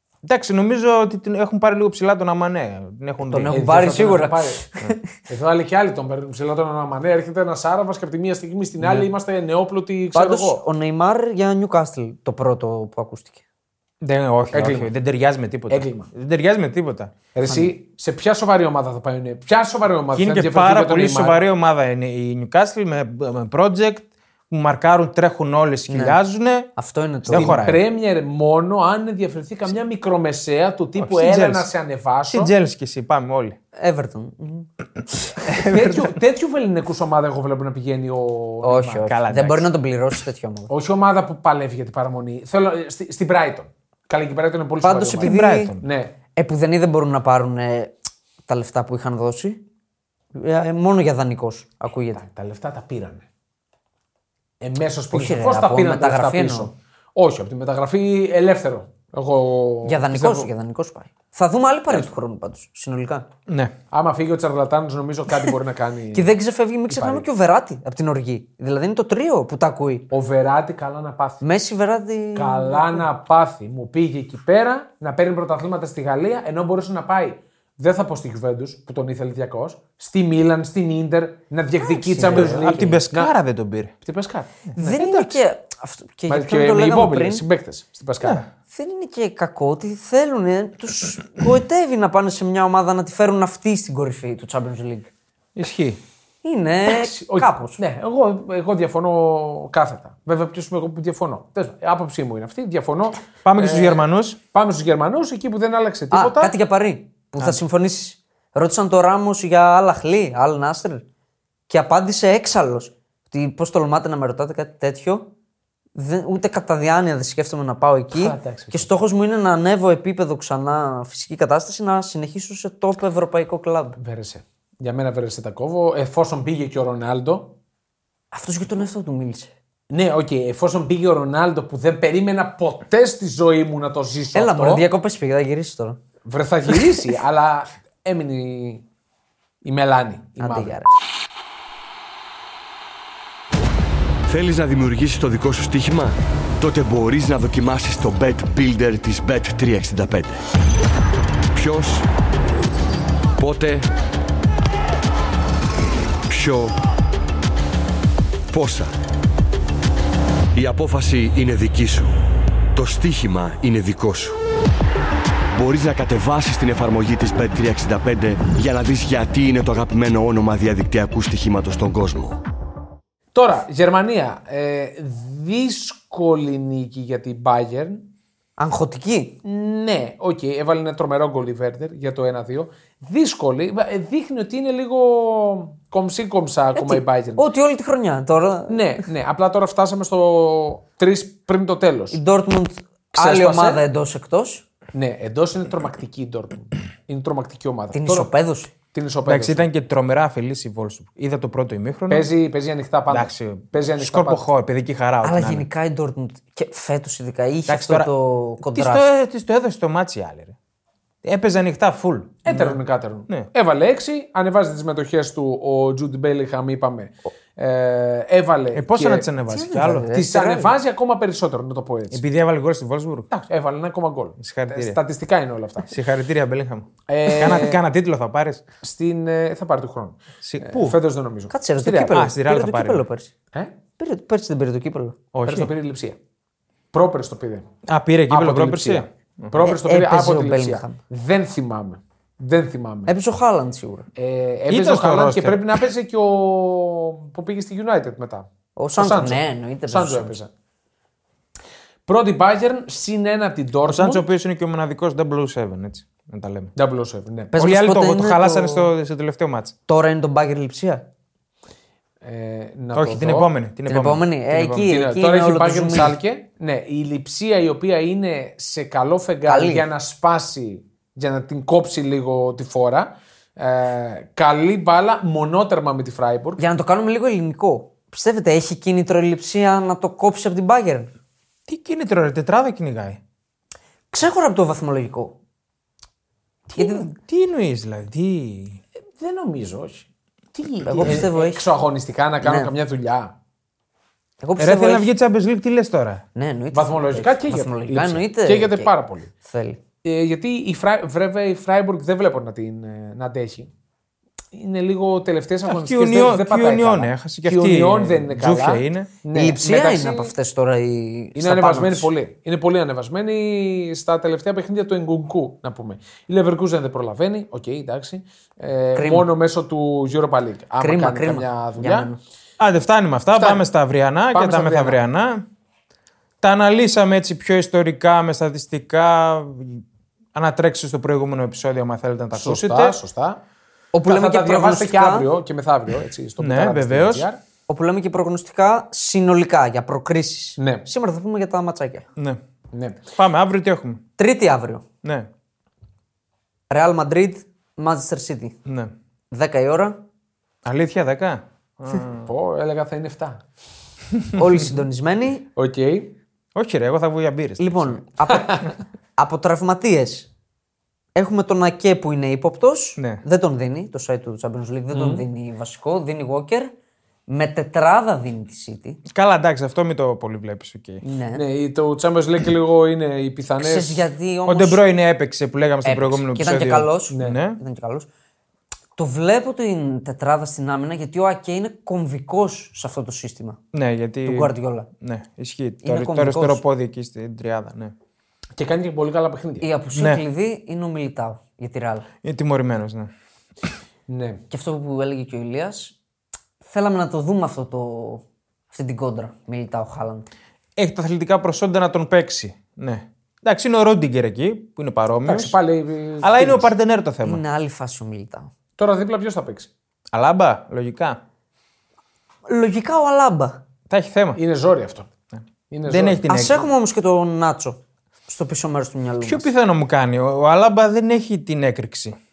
Εντάξει, νομίζω ότι την έχουν πάρει λίγο ψηλά τον Αμανέ. Την έχουν Τον δει. έχουν Ε, πάρει δεν θα τον σίγουρα. είχα πάρει. Ναι. Ε, Εδώ άλλοι και άλλοι τον παίρνουν ψηλά τον Αναμανέ. Έρχεται ένα Άραβα και από τη μία στιγμή στην Ναι. άλλη είμαστε νεόπλουτοι, ξέρω Πάντω εγώ. ο Νεϊμάρ για Νιουκάστιλ το πρώτο που ακούστηκε. Δεν, όχι, Έγκλημα. όχι, δεν ταιριάζει με τίποτα. Έγκλημα. Δεν ταιριάζει με τίποτα. Ε, Εσύ σε ποια σοβαρή ομάδα θα πάει ο Νεϊμάρ. Ποια σοβαρή ομάδα Και είναι θα και διαφερθεί πάρα με τον πολύ Νεϊμάρ. σοβαρή ομάδα είναι η Newcastle με, με project. που μαρκάρουν, τρέχουν όλε, χιλιάζουν. Αυτό είναι το. Δεν Στην χωράει. Πρέμιερ μόνο αν ενδιαφερθεί καμιά μικρομεσαία του τύπου στην έλα Chelsea. να σε ανεβάσω. Στην Τζέλση κι εσύ, πάμε όλοι. Everton. τέτοιου, τέτοιου βεληνικού ομάδα εγώ βλέπω να πηγαίνει ο. Neymar. Όχι, όχι. Καλά, δεν εντάξει. μπορεί να τον πληρώσει τέτοιο ομάδα. Όχι ομάδα που παλεύει για την παραμονή. Θέλω, ε, στη, στην Brighton. Καλά, και η Brighton είναι πολύ Πάντω σοβαρή ομάδα. επειδή. Brighton. Ναι. Επουδενή Ε, δεν μπορούν να πάρουν ε, τα λεφτά που είχαν δώσει. Ε, ε, μόνο για δανεικό ακούγεται. Τα λεφτά τα πήρανε. Εμέσω Όχι, πίσω. ρε, Πώ τα από πήρανε τα λεφτά μεταγραφή πίσω. εννοώ. Όχι, από τη μεταγραφή ελεύθερο. Εγώ Για δανεικό πιστεύω. Ε, για δανεικός πάει. Θα δούμε άλλη παρέμβαση του χρόνου πάντω. Συνολικά. Ναι. Άμα φύγει ο Τσαρλατάνο, νομίζω κάτι μπορεί να κάνει. Και δεν ξεφεύγει, μην ξεχνάμε και ο Βεράτη από την οργή. Δηλαδή είναι το τρίο που τα ακούει. Ο Βεράτη καλά να πάθει. Μέση Βεράτη. Καλά να πάθει. Μου πήγε εκεί πέρα να παίρνει πρωταθλήματα στη Γαλλία ενώ μπορούσε να πάει. Δεν θα πω στη Γιουβέντου που τον ήθελε διακό. Στη Μίλαν, στην ντερ, να διεκδικεί η Champions League. Από την Πεσκάρα δεν τον πήρε. Από την Πεσκάρα. Δεν είναι και. Αυτό, και Ναι, Μα γι' αυτό και Ναι. το με λέγαμε υπόπιλε πριν. Ναι. συμπαίκτε στην Πεσκάρα. Δεν είναι και κακό ότι θέλουν. Του γοητεύει να πάνε σε μια ομάδα να τη φέρουν αυτή στην κορυφή του Champions League. Ισχύει. Είναι Όχι, κάπω. Ναι, εγώ, εγώ διαφωνώ κάθετα. Βέβαια, ποιο είμαι εγώ που διαφωνώ. Τέλος πάντων, άποψή μου είναι αυτή. Διαφωνώ. Πάμε και στου Γερμανού. Πάμε στου Γερμανού, εκεί που δεν άλλαξε Α, τίποτα. κάτι για παρή που θα συμφωνήσει. Ρώτησαν το Ράμο για άλλα χλή, άλλα Νάστρ. Και απάντησε έξαλλο. Ότι πώ τολμάτε να με ρωτάτε κάτι τέτοιο. Δεν, ούτε κατά διάνοια δεν σκέφτομαι να πάω εκεί. Α, εντάξει, και στόχο μου είναι να ανέβω επίπεδο ξανά φυσική κατάσταση να συνεχίσω σε top ευρωπαϊκό κλαμπ. Βέρεσε. Για μένα βέρεσε τα κόβω. Εφόσον πήγε και ο Ρονάλντο, Αυτό για τον εαυτό του μίλησε. Ναι, οκ, εφόσον πήγε ο Ρονάλντο που δεν περίμενα ποτέ στη ζωή μου να το ζήσω. Έλα, αυτό, μωρέ, διακόπε πήγε, θα γυρίσει τώρα. Βρε, θα γυρίσει, αλλά έμεινε η, η μελάνη. Η Άντε, μαύρη. γεια, ρε. Θέλεις να δημιουργήσεις το δικό σου στοίχημα? Τότε μπορείς να δοκιμάσεις το Bet Builder της Bet365. Ποιος, πότε, ποιο, πόσα. Η απόφαση είναι δική σου. Το στοίχημα είναι δικό σου. Μπορείς να κατεβάσεις την εφαρμογή της Bet365 για να δεις γιατί είναι το αγαπημένο όνομα διαδικτυακού στοιχήματος στον κόσμο. Τώρα, Γερμανία. Ε, δύσκολη νίκη για την Bayern. Αγχωτική. Ναι, οκ, έβαλε ένα τρομερό γκολ η Βέρντερ για το 1-2. Δύσκολη. ε, Δείχνει ότι είναι λίγο κομψή-κομψά ακόμα η Bayern. Ό,τι όλη τη χρονιά τώρα. Ναι, ναι, απλά τώρα φτάσαμε στο 3 πριν το τέλο. Η Dortmund, άλλη Ξέσπασε. ομάδα εντό εκτό. Ναι, εντό είναι τρομακτική η Dortmund. Είναι τρομακτική ομάδα. Την Τώρα- ισοπαίδωση. Την Εντάξει, ισοπαίδωση. ήταν και τρομερά αφελή η Βόλσμπουργκ. Είδα το πρώτο ημίχρονο. Παίζει, παίζει ανοιχτά πάντα. Εντάξει. Παίζει ανοιχτά πάντα. Σκορποχώ, παιδική χαρά. ό,τι Αλλά να είναι. γενικά η Dortmund και φέτο ειδικά είχε Εντάξει, αυτό τώρα, το Τη κοντράστ. το, της το έδωσε το μάτσι άλλη. Ρε. Έπαιζε ανοιχτά φουλ. Έτερον κάτερον. Ναι. Έβαλε 6, ανεβάζει τι μετοχέ του ο Τζουντ Μπέλιχαμ, είπαμε. Ε, έβαλε. Ε, Πώ και... να Ε, τι ανεβάσει κι άλλο. ανεβάζει, ρε. Τις ανεβάζει ακόμα περισσότερο, να το πω έτσι. Επειδή έβαλε γκολ στη Βόλσμπουργκ. Εντάξει, έβαλε ένα ακόμα γκολ. Ε, Ε, Συγχαρητήρια. Στατιστικά είναι όλα αυτά. Συγχαρητήρια, Μπέλιγχαμ. Ε, Κάνα, κάνα τίτλο θα πάρει. Στην, ε, θα πάρει του χρόνου. Πού? Φέτο δεν νομίζω. Κάτσε ρε, το Στη Real. κύπελο. Α, στη Real Πήρε θα το πάρει. κύπελο πέρσι. Ε, Πήρε, πέρσι δεν πήρε το κύπελο. Πέρσι το Όχι. πήρε η λειψία. Πρόπερ το πήρε. Α, πήρε εκεί Από τη πρόπερση. λειψία. Πρόπερ το Ε, πήρε έπαιζε από ο τη Bellingham. λειψία. Δεν θυμάμαι. Δεν θυμάμαι. Έπεσε ο Χάλαντ σίγουρα. Ε, έπαιζε Ήταν ο στο Χάλαντ και roster. πρέπει να παίζει και ο. που πήγε στη United μετά. Ο Σάντζο. Ναι, εννοείται, Ο Σάντζο παίζει ο έπαιζε. Πρώτη Bayern συν ένα από την Dortmund. Ο Σάντσο, ο οποίο είναι και ο μοναδικό 007, έτσι. Να τα λέμε. 007, ναι. Πες Όλοι οι μας άλλοι πότε το, το είναι χαλάσανε στο, στο τελευταίο μάτσο. Τώρα είναι τον Μπάγκερ Λιψία. Ε, να το Όχι, την δω. επόμενη. Την Την επόμενη. Ε, εκεί, Την- εκεί Τώρα είναι έχει όλο το Bayern ζουμί. Σάλκε. Ναι, η λειψία η οποία είναι σε καλό φεγγάρι Καλή. για να σπάσει, για να την κόψει λίγο τη φόρα. Ε, καλή μπάλα, μονότερμα με τη Φράιμπουργκ. Για να το κάνουμε λίγο ελληνικό. Πιστεύετε έχει κίνητρο η Λιψία να το κόψει από την Bayern. Τι κίνητρο, ρε, τετράδα κυνηγάει. Ξέχωρα από το βαθμολογικό. Γιατί Τι εννοεί, δηλαδή. τι- Δεν νομίζω, όχι. Τι, Εγώ τι- πιστεύω έχει. Εξωαγωνιστικά να κάνω Ναι. καμιά δουλειά. εγώ Ρε, πιστεύω θέλει να έχει- βγει Champions League, τι λε τώρα. Ναι, εννοείται. Βαθμολογικά Θέλει. καίγεται. Βαθμολογικά Λείψη. εννοείται. Καίγεται Και- πάρα πολύ. Θέλει. Ε, γιατί η, Φράι, βέβαια η Φράιμπουργκ δεν βλέπω να την ε, να αντέχει. Είναι λίγο τελευταίε αγωνιστικέ. και η Union- Δεν, δεν και η πατάει Union καλά. έχασε και η αυτή Union δεν είναι τζούφια καλά. είναι. Ναι, η λειψία μεταξύ- είναι από αυτέ τώρα. Η... Είναι ανεβασμένη πολύ. Είναι πολύ ανεβασμένη στα τελευταία παιχνίδια του Εγκουνκού, να πούμε. Η Leverkusen δεν προλαβαίνει. Οκ, εντάξει. Ε, Κρίμα. μόνο μέσω του Europa League. Άμα Κρίμα, κάνει κρίμα. καμιά Για δουλειά. μένα. Άντε, φτάνει με αυτά. Φτάνει. Πάμε στα αυριανά Πάμε και στα τα μεθαυριανά. Τα αναλύσαμε έτσι πιο ιστορικά, με στατιστικά. Ανατρέξτε στο προηγούμενο επεισόδιο, αν θέλετε να τα Σωστά, ακούσετε. σωστά. Όπου Θα- λέμε θα και τα διαβάσετε και προγνωστικά. αύριο και μεθαύριο. Έτσι, στο Ναι, Πιταράδες.gr. βεβαίως. Όπου λέμε και προγνωστικά συνολικά για προκρίσει. Ναι. Σήμερα θα πούμε για τα ματσάκια. Ναι. Ναι. Πάμε, αύριο τι έχουμε. Τρίτη αύριο. Ναι, Real Madrid, Manchester City. ναι. 10 η ώρα. Αλήθεια, 10. Πω, έλεγα θα είναι 7. Όλοι συντονισμένοι. Οκ. Όχι, ρε, εγώ θα βγω για μπύρε. λοιπόν, από, από τραυματίε. Έχουμε τον Ακέ που είναι ύποπτο. Ναι. Δεν τον δίνει το site του Champions League. Δεν τον δίνει βασικό. Δίνει Walker. Με τετράδα δίνει τη City. Καλά, εντάξει, αυτό μην το πολύ βλέπει. Okay. Ναι. Ναι, η- το Champions League λίγο είναι οι πιθανέ. Ξέρεις γιατί ναι. Ο όμως... De Bruyne έπαιξε που λέγαμε στο προηγούμενο και ήταν επεισόδιο. και καλός. Ναι. Ήταν και καλός. Το βλέπω την τετράδα στην άμυνα γιατί ο Ακέ είναι κομβικός σε αυτό το σύστημα Ναι, γιατί. του Guardiola. Ναι, ισχύει. Τώρα, τώρα κομβικός. αριστερό πόδι εκεί στην τριάδα. Ναι. Και κάνει και πολύ καλά παιχνίδια. Η απουσία Ναι. κλειδί είναι ο Μιλιτάου για τη Ρεάλ. Είναι τιμωρημένο, ναι. Ναι. Και αυτό που έλεγε και ο Ηλίας, θέλαμε να το δούμε αυτό το... αυτή την κόντρα Μιλιτάου Χάλαντ. Έχει τα αθλητικά προσόντα να τον παίξει. Ναι. Εντάξει, είναι ο Ρόντιγκερ εκεί που είναι παρόμοιο. Εντάξει, πάλι. ε, Αλλά είναι ο Παρτενέρ το θέμα. Είναι άλλη φάση ο Μιλιτάου. Τώρα δίπλα ποιο θα παίξει. Αλάμπα, λογικά. Λογικά ο Αλάμπα. Θα έχει θέμα. Είναι ζόρι αυτό. Είναι Ναι. Δεν ζόρι. έχει την Ας έκρηξη. έχουμε όμως και τον Νάτσο στο πίσω μέρος του μυαλού Πιο μας. πιθανό μου κάνει. Ο ο Αλάμπα δεν έχει την έκρηξη.